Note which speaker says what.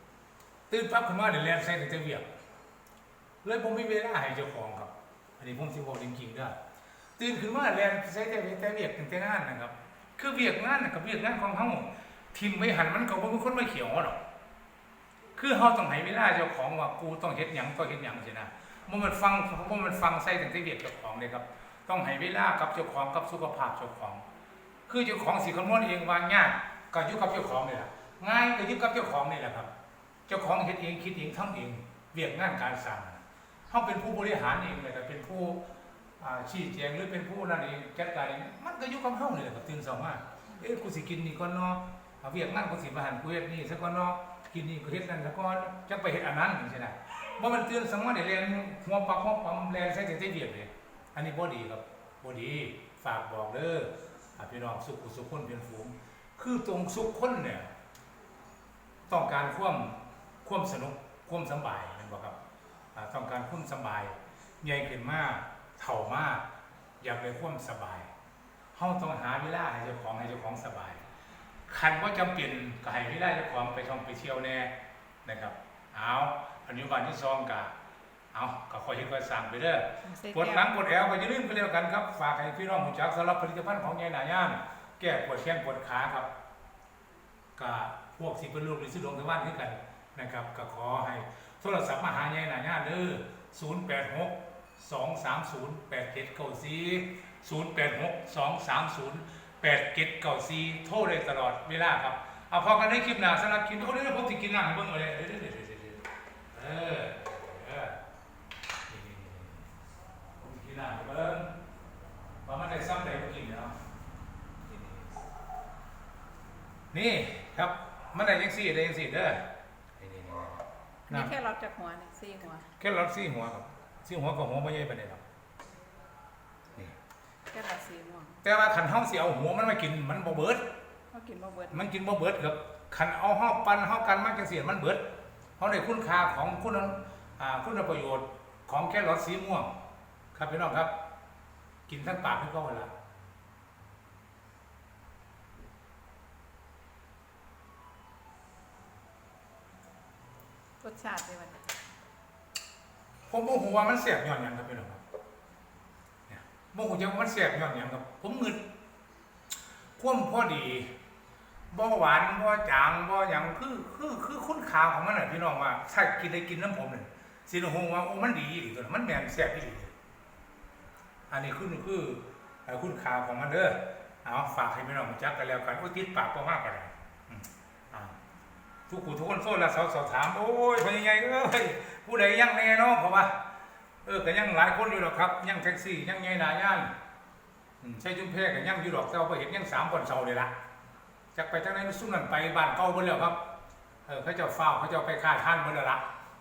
Speaker 1: ตื่นปั๊บขึ้นมาเดี๋ยวแล่นใส่แต่เวียกเลยผมมีเวลาให้เจ้าของครับ อันนี้ผมสิบอกจริงๆด้อตื่นขึ้นมาแลนใส่แต่เวียกแต่เวียกตั้งแต่งานนะครับ คือเวียกงานน่ะกับเวียกงานของเฮาทิมไว้หันมันก็บ่มีคนมาเขียวหรอก คือเฮาต้องให้เวลาเจ้าของว่ากูต้องเฮ็ดหยังต้องเฮ็ดหยังสินะบ่แมันฟังบ่แมันฟังใส่ตั้งแต่เวียกเจ้าของเลยครับ ต้องให้เวลากับเจ้าของกับสุขภาพเจ้าของ คือเจ้าของสิคำนวณเองว่ายากก็อยู่กับเจ้าของนี่แหละง่ายก็อยู่กับเจ้าของนี่แหละครับ เจ้าของเฮ็ดเองคิดเองทำเองเวียกงานการสั่งเฮาเป็นผู้บริหารเองเลยก็เป็นผู้ชี้แจงหรือเป็นผู้นั่นเองจัดการเองมันก็อยู่กับเฮานี่แหละครับตื่นเช้ามาเอ๊ะกูสิกินนี่ก่อนเนาะเอาเวียกงานกูสิมาหันกูเฮ็ดนี่ซะก่อนเนาะ กินนี่กูเฮ็ดนั่นซะก่อนจังไปเฮ็ดอันนั้นจังซี่นะบ่มันเตื่นเช้ามาได้เรียนหัวปักหัวปั๊มแลนใส่แต่เวียกเลยอันนี้บ่ดีครับบ่ดีฝากบอกเด้อพี่น้องสุขสุขคนเป็นฝูง คือตรงสุขคนเนี่ยต้องการควมควมสนุกควมสบายนั่นบ่ครับต้องการควมสบายใหญ่ขึ้นมากเท่ามากอยากได้ควมสบายเฮาต้องหาเวลาให้เจ้าของให้เจ้าของสบาย คันว่าจำเป็นก็ให้เวลาเจ้าของไปท่องไปเที่ยวแน่นะครับ เอาอนุบาลที่สองกะเอาก็คอยเฮ็ดคอยสั่งไปเด้อ
Speaker 2: ใส่
Speaker 1: ปวดห
Speaker 2: แก้
Speaker 1: ลั
Speaker 2: ว
Speaker 1: งปวดแอวก็อย่าลืมไปเรียวกันครับ ฝากให้พี่น้องรู้จักสำหรับผลิตภัณฑ์ของยายหนาย่านแก้ปวดแข้งปวดขาครับกับพวกสิเป็นลูกหรือสิดวงทวารขึ้นกันนะครับ ก็ขอให้โทรศัพท์มาหายายหนาย่านเด้อ0 8 6 2 3 0 8 7 9 4 0 8 6 2 3 0 แปดเก็ดเก่าซีโทษเลยตลอดเวลาครับเอาพอกันได้คลิปหนาสำหรับคลิปโอ้เดี๋ยวผมจะกินหลังให้เบิ่งเาเลยเดี๋เดี๋เดี๋เดี๋เออเออนี่กินหลัเบิ่งว่ามันได้ซ้ำได้บ่กินเนาะนี่นี่ครับมันได้ยังสี่ได้ยังซี่เด้อนี่
Speaker 2: แค่รอบจากหัวนี่สี่หัว
Speaker 1: แค่รับซี่หัวครับสี่หัวกับหัวไม่ใหญ่ปานใดหรับ
Speaker 2: แต่
Speaker 1: ว่าคันเฮาสิเอาหัวมันมากินมันบ่เบิด
Speaker 2: เขากินบ่เบิด
Speaker 1: มันกินบ่เบิดครับคันเอาเฮาปั่นเฮากันมันจังซี่มันเบิดเฮาได้คุณค่าของคุณอ่าคุณประโยชน์ของแครอทสีม่วง ครับพี่น้องครับ กินทั้งปากทั้งก้อนละ
Speaker 2: รสชาติเลยมัน
Speaker 1: ผมโมโหว่ามันแสบย้อนหยังครับพี่น้องครับเนี่ย โมโหจังมันแสบย้อนหยังครับ ผมมึนควมพอดีบ่หวานบ่จางบ่หยังคือคือคือคุณค่าของมันน่ะพี่น้องว่าถ้ากินได้กินน้ำผมเนี่ยสิโหว่าโอ้มันดีอีหลีตัวมันแม่นแซ่บอีหลีอันนี้คือคือคุณค่าของมันเด้อเอาฝากให้พี่น้องจักกันแล้วกันโอ้ติดปากบ่มากกันอ่าทุกผู้ทุกคนโซนละสาวสอบถามโอ้ยเป็นยังไงเอ้ยผู้ใดยังแน่เนาะเพราะว่า เออก็ยังหลายคนอยู่หรอกครับ ยังแท็กซี่ยังไงหนาย่านใช้จุ่มแพรก็ยังอยู่ดอกเจ้าไปเห็นยังสามคนเสาเลยละจากไปทางไหนสู้นั่นไปบ้านเก่าหมดแล้วครับเออเขาเจ้าเฝ้าเขาเจ้าไปฆ่าท่านหมดแล้วละ